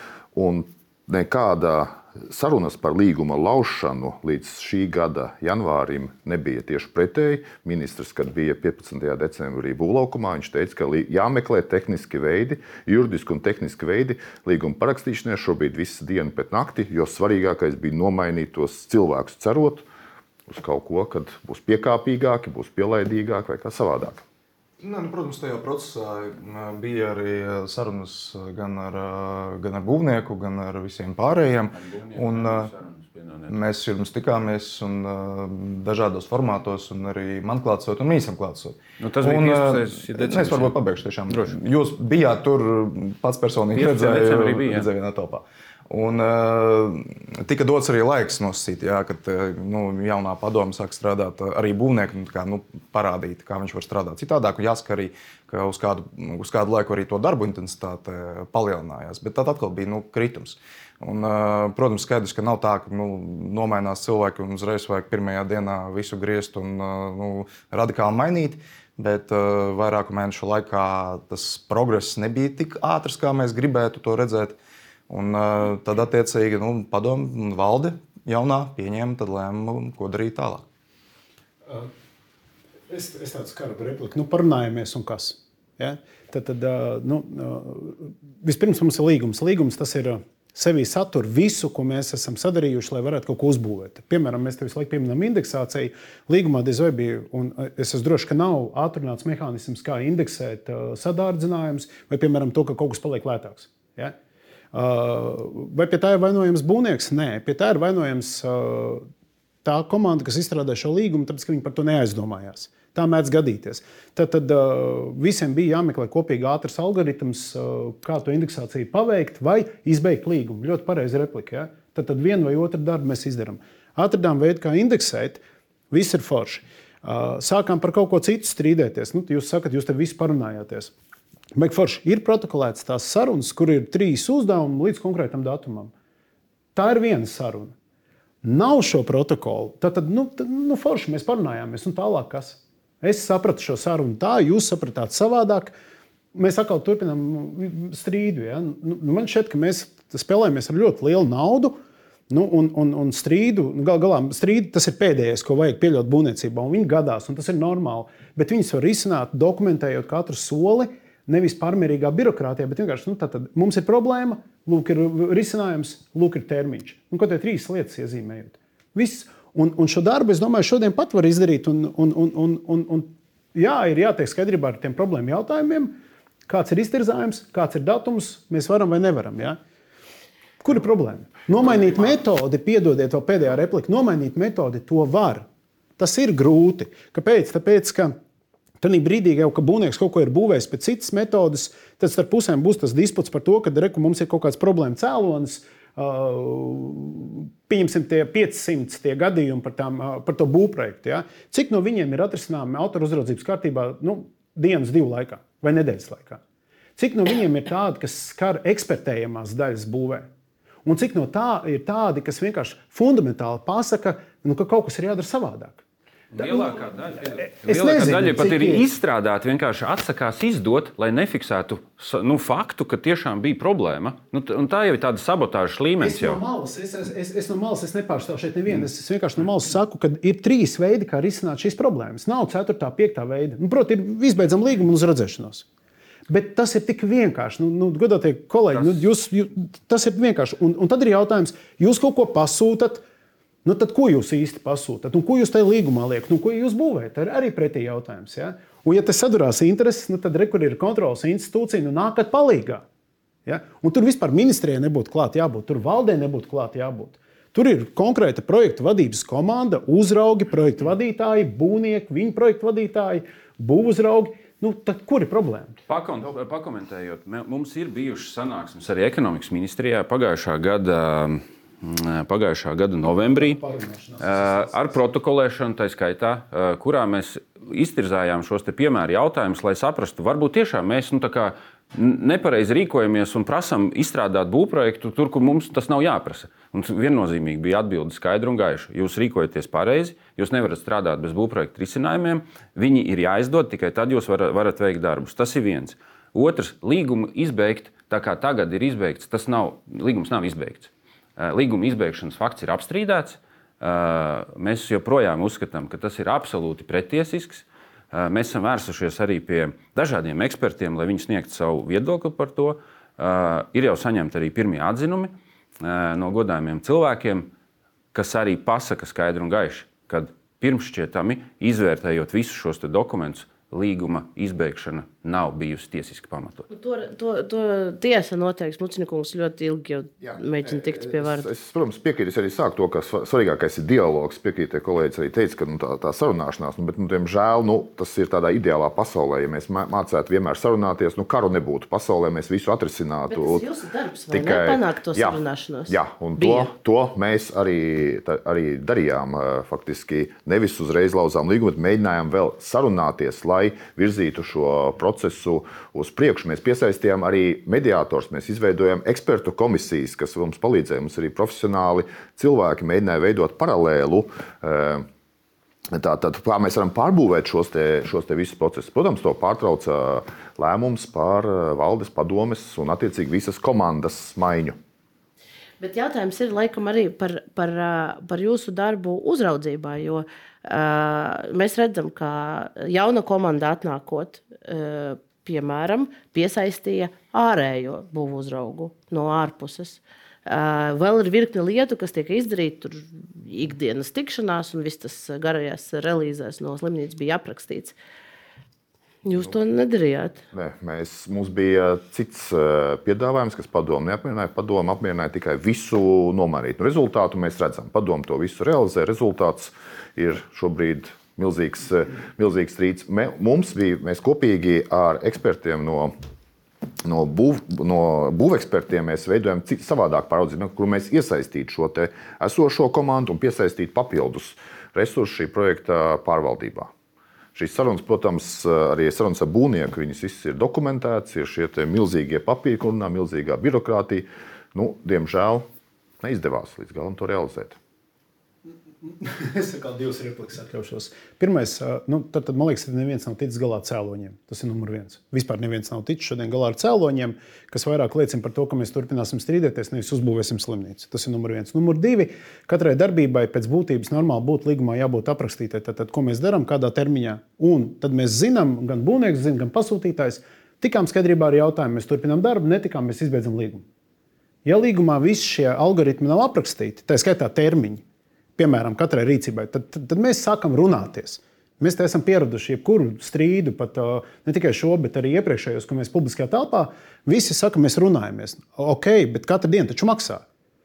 Un nekāda Sarunas par līguma laušanu līdz šī gada janvārim nebija tieši pretēji. Ministrs, kad bija 15. decembrī būvlaukumā, viņš teica, ka jāmeklē tehniski veidi, juridiski un tehniski veidi līguma parakstīšanai. Šobrīd viss diena pēc nakti, jo svarīgākais bija nomainīt tos cilvēkus, cerot uz kaut ko, kad būs piekāpīgāki, būs pielaidīgāki vai kā savādāk. Nē, nu, protams, tajā procesā bija arī sarunas gan ar, gan ar būvnieku, gan ar visiem pārējiem. Un, mēs jums tikāmies un, dažādos formātos, un arī man klātsot, un īsam klātsot. Nu, tas bija un, 15. decembris. Es varbūt pabeigšu tiešām. Droši. Jūs bijāt tur pats personīgi redzēju, redzēju vienā telpā. Un, uh, tika dots arī laiks nosacīt, jā, kad uh, nu, jaunā padome sāk strādāt, uh, arī būvniekam kā, nu, parādīt, kā viņš var strādāt citādāk. Jāsaka arī, ka uz kādu, uz kādu laiku arī to darbu intensitāte palielinājās. Bet tad atkal bija nu, kritums. Un, protams, skaidrs, ka nav tā, ka nu, nomainās cilvēki un uzreiz vajag pirmajā dienā visu griezt un nu, radikāli mainīt. Bet uh, vairāku mēnešu laikā tas progress nebija tik ātrs, kā mēs gribētu to redzēt. Uh, Un, tad, attiecīgi, nu, padomu valde jaunā pieņēma lēmumu, ko darīt tālāk. Es, es tādu skaru repliku, nu, parunājamies un kas. Ja? Tad, tad nu, vispirms mums ir līgums. Līgums tas ir. Sevī satur visu, ko mēs esam sadarījuši, lai varētu kaut ko uzbūvēt. Piemēram, mēs te visu laiku pieminam indeksāciju. Līgumā diez vai bija, un es esmu drošs, ka nav atrunāts mehānisms, kā indeksēt sadārdzinājumus, vai, piemēram, to, ka kaut kas paliek lētāks. Ja? Uh, vai pie tā ir vainojams būvnieks? Nē, pie tā ir vainojams tā komanda, kas izstrādāja šo līgumu, tāpēc, ka viņi par to neaizdomājās. Tā mēdz gadīties. Tad, tad visiem bija jāmeklē kopīgi ātrs algoritms, kā to indeksāciju paveikt vai izbeigt līgumu. Ļoti pareizi replika. Ja? Tad, tad vienu vai otru darbu mēs izdarām. Atradām veidu, kā indeksēt, viss ir forši. Sākām par kaut ko citu strīdēties. Nu, jūs sakat, jūs te visi parunājāties. Megforši ir protokolēts tās sarunas, kur ir trīs uzdevumi līdz konkrētam datumam. Tā ir viena saruna. Nav šo protokolu. Tad, tad nu, tad, nu, forši mēs parunājāmies, un tālāk kas? Es sapratu šo sarunu tā, jūs sapratāt savādāk. Mēs atkal turpinām strīdu. Ja? Nu, man šķiet, ka mēs spēlējamies ar ļoti lielu naudu. Nu, un, un, un strīdu, nu, gal galā strīdu, tas ir pēdējais, ko vajag pieļaut būvniecībā. Viņi gadās, un tas ir normāli. Bet viņus var izsākt, dokumentējot katru soli, uh, Nevis pārmērīgā birokrātijā, bet vienkārši nu, tātad, mums ir problēma, lūk, ir risinājums, lūk, ir termiņš. Un, ko tie trīs lietas iezīmējot? Viss. Un, un šo darbu, es domāju, šodien pat var izdarīt. Un, un, un, un, un, un, jā, ir jātiek skaidrībā ar tiem problēmu jautājumiem, kāds ir iztirzājums, kāds ir datums, mēs varam vai nevaram. Ja? Kur ir problēma? Nomainīt metodi, piedodiet, to pēdējā replika, nomainīt metodi, to var. Tas ir grūti. Kāpēc? Tāpēc, ka Tad brīdī, jau, kad būvnieks kaut ko ir būvējis pēc citas metodes, tad starp pusēm būs tas disputs par to, ka reku, mums ir kaut kāds problēma cēlonis. Uh, pieņemsim, tie 500 tie gadījumi par, tām, uh, par to būvprojektu. Ja? Cik no viņiem ir atrisināmi autora uzraudzības kārtībā nu, dienas, divu laikā vai nedēļas laikā? Cik no viņiem ir tādi, kas skar ekspertējamās daļas būvē? Un cik no tā ir tādi, kas vienkārši fundamentāli pasaka, nu, ka kaut kas ir jādara savādāk? Lielākā daļa, lielākā nezinu, daļa pat ir, izstrādāta, vienkārši atsakās izdot, lai nefiksētu nu, faktu, ka tiešām bija problēma. Nu, tā jau ir tāda sabotāžas līmenis. Es no malas, es, es, es, es no malas es nepārstāvu šeit nevienu. Es, es vienkārši no malas saku, ka ir trīs veidi, kā risināt šīs problēmas. Nav ceturtā, piektā veida. Nu, Protams, ir izbeidzama līguma uz redzēšanos. Bet tas ir tik vienkārši. Nu, nu, Godātie kolēģi, tas... Nu, jūs, jūs, tas ir vienkārši. Un, un tad ir jautājums, jūs kaut ko pasūtat Nu, tad ko jūs īsti pasūtat? Nu, ko jūs tajā līgumā liekat? Nu, ko jūs būvējat? Ir arī pretī jautājums. Ja? Un, ja tas sadurās intereses, nu, tad rekur ir kontrols institūcija, nu nākat palīgā. Ja? Un tur vispār ministrijai nebūtu klāt jābūt, tur valdē nebūtu klāt jābūt. Tur ir konkrēta projekta vadības komanda, uzraugi, projekta vadītāji, būvnieki, viņu projekta vadītāji, būvuzraugi. Nu, tad kur ir problēma? Pakon, pakomentējot, mums ir bijušas sanāksmes arī ekonomikas ministrijā pagājušā gada Mm, pagājušā gada novembrī ar protokolēšanu, tā skaitā, kurā mēs iztirzājām šos piemēru jautājumus, lai saprastu, varbūt tiešām mēs nu, nepareizi rīkojamies un prasām izstrādāt būvprojektu tur, kur mums tas nav jāprasa. Un viennozīmīgi bija atbilde skaidra un gaiša. Jūs rīkojaties pareizi, jūs nevarat strādāt bez būvprojektu risinājumiem. Viņi ir jāizdod, tikai tad jūs varat, varat veikt darbus. Tas ir viens. Otrs, līgumu izbeigt, tā kā tagad ir izbeigts, tas nav, līgums nav izbeigts. Līguma izbeigšanas fakts ir apstrīdēts. Mēs joprojām uzskatām, ka tas ir absolūti pretiesisks. Mēs esam vērsušies arī pie dažādiem ekspertiem, lai viņi sniegtu savu viedokli par to. Ir jau saņemti arī pirmie atzinumi no godājumiem cilvēkiem, kas arī pasaka skaidri un gaiši, ka pirmšķietami izvērtējot visus šos dokumentus, līguma izbeigšana nav bijusi tiesiski pamatot. Nu, to, to, to tiesa noteiks. Mucinikungs ļoti ilgi mēģina tikt pie varas. Es, es, protams, piekrītu arī sākt to, ka svarīgākais ir dialogs. Piekrītu, kolēģis arī teica, ka nu, tā, tā sarunāšanās, nu, bet, nu, diemžēl, nu, tas ir tādā ideālā pasaulē. Ja mēs mācētu vienmēr sarunāties, nu, karu nebūtu pasaulē, mēs visu atrisinātu. Bet tas jūsu darbs, tikai panākt to jā, sarunāšanos. Jā, un to, to mēs arī, tā, arī darījām. Faktiski nevis uzreiz lauzām līgumu, bet mēģinājām vēl sarunāties, lai virzītu šo procesu procesu uz priekšu. Mēs piesaistījām arī mediātors, mēs izveidojām ekspertu komisijas, kas mums palīdzēja. Mums arī profesionāli cilvēki mēģināja veidot paralēlu. Eh, Tātad, kā mēs varam pārbūvēt šos, te, šos te visus procesus? Protams, to pārtrauca lēmums par eh, valdes padomes un, attiecīgi, visas komandas maiņu. Bet jautājums ir laikam arī par, par, par jūsu darbu uzraudzībā, jo uh, mēs redzam, ka jauna komanda atnākot, uh, piemēram, piesaistīja ārējo būvu uzraugu no ārpuses. Vēl ir virkne lietu, kas tiek izdarīta tur ikdienas tikšanās, un viss tas garajās relīzēs no slimnīcas bija aprakstīts. Jūs to nedarījāt? Nē, mēs, mums bija cits piedāvājums, kas padomu neapmierināja. Padomu apmierināja tikai visu nomainīt. Nu, rezultātu mēs redzam. Padomu to visu realizē. Rezultāts ir šobrīd milzīgs, eh, milzīgs strīds. Mums bija, mēs kopīgi ar ekspertiem no no, būv, no būvekspertiem mēs veidojam savādāku paraudzību, kur mēs iesaistītu šo esošo komandu un piesaistītu papildus resursus šī projekta pārvaldībā. Šīs sarunas, protams, arī sarunas ar būvnieku, viņas visas ir dokumentētas, ir šie milzīgie papīri, kurā milzīgā birokrātija. Nu, diemžēl neizdevās līdz galam to realizēt. es kā divas replikas atļaušos. Pirmais, nu, tad, tad man liekas, ka neviens nav ticis galā ar cēloņiem. Tas ir numurs viens. Vispār neviens nav ticis šodien galā ar cēloņiem, kas vairāk liecina par to, ka mēs turpināsim strīdēties, nevis uzbūvēsim slimnīcu. Tas ir numurs viens. Numurs divi, katrai darbībai pēc būtības normāli būtu līgumā jābūt aprakstītai. Tad, tad, ko mēs darām, kādā termiņā. Un tad mēs zinām, gan būvnieks, zin, gan pasūtītājs, tikām skaidrībā ar jautājumu, mēs turpinām darbu, netikām, mēs izbeidzam līgumu. Ja līgumā visi šie algoritmi nav aprakstīti, tā skaitā termiņi, piemēram, katrai rīcībai, tad, tad, tad mēs sākam runāties. Mēs esam pieraduši jebkuru strīdu, pat ne tikai šo, bet arī iepriekšējos, kad mēs publiskajā telpā visi saka, mēs runājamies. Ok, bet katra diena taču maksā.